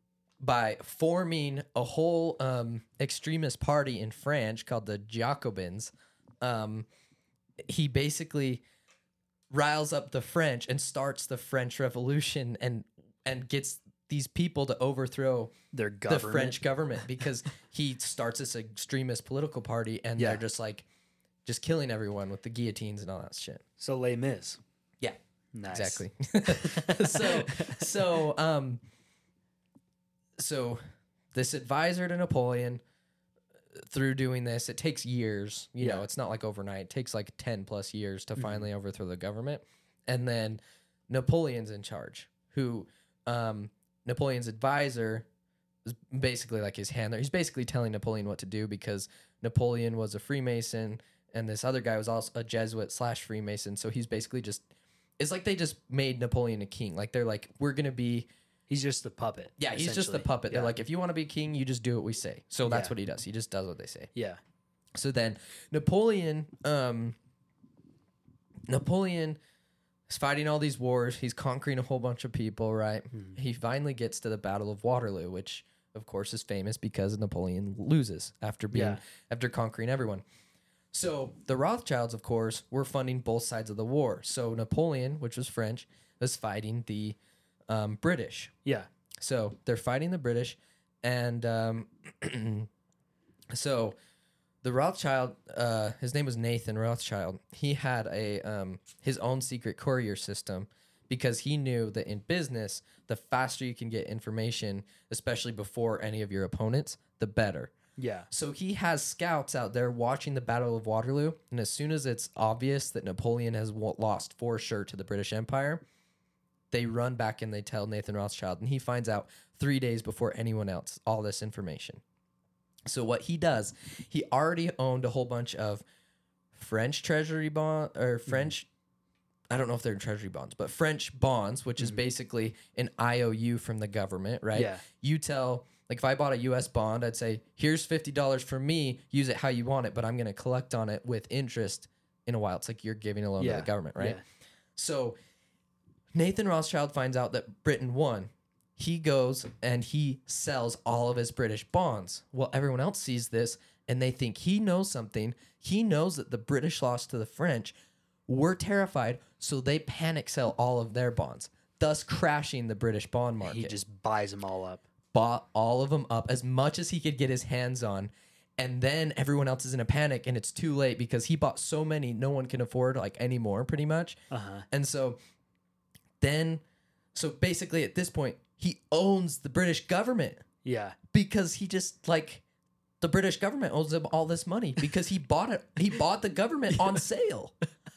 by forming a whole um, extremist party in France called the Jacobins, um, he basically riles up the French and starts the French Revolution and and gets these people to overthrow Their the. French government because he starts this extremist political party and Yeah. they're just like just killing everyone with the guillotines and all that shit. So Les Mis. Yeah. Nice. Exactly. so so um so this advisor to Napoleon through doing this, it takes years. You know, it's not like overnight. It takes like 10 plus years to finally overthrow the government. And then Napoleon's in charge, who um Napoleon's advisor is basically like his handler. He's basically telling Napoleon what to do because Napoleon was a Freemason and this other guy was also a Jesuit slash Freemason. So he's basically just it's like they just made Napoleon a king. Like they're like, we're gonna be He's just the puppet. yeah, he's just the essentially. puppet. They're Yeah. like, if you want to be king, you just do what we say. So that's Yeah. what he does. He just does what they say. yeah. So then Napoleon, um, Napoleon is fighting all these wars. He's conquering a whole bunch of people, right? Hmm. He finally gets to the Battle of Waterloo, which of course is famous because Napoleon loses after being Yeah. after conquering everyone. So the Rothschilds, of course, were funding both sides of the war. So Napoleon, which was French, was fighting the um, British. Yeah. So they're fighting the British, and um, so the Rothschild, uh, his name was Nathan Rothschild. He had a um, his own secret courier system because he knew that in business, the faster you can get information, especially before any of your opponents, the better. Yeah. So he has scouts out there watching the Battle of Waterloo, and as soon as it's obvious that Napoleon has wa- lost for sure to the British Empire, they run back and they tell Nathan Rothschild, and he finds out three days before anyone else all this information. So what he does, he already owned a whole bunch of French treasury bond or mm-hmm. French. I don't know if they're treasury bonds, but French bonds, which is mm-hmm. basically an IOU from the government, right? Yeah. You tell, like, if I bought a US bond, I'd say, here's $50 for me, use it how you want it, but I'm going to collect on it with interest in a while. It's like you're giving a loan Yeah. to the government, right? Yeah. So Nathan Rothschild finds out that Britain won. He goes and he sells all of his British bonds. Well, everyone else sees this and they think he knows something. He knows that the British lost to the French. We're terrified, so they panic sell all of their bonds, thus crashing the British bond market He just buys them all up. bought all of them up as much as he could get his hands on. And then everyone else is in a panic and it's too late because he bought so many no one can afford like anymore pretty much. Uh-huh. And so then so basically at this point he owns the British government Yeah. because he just like the British government owes him all this money because he bought it he bought the government on sale.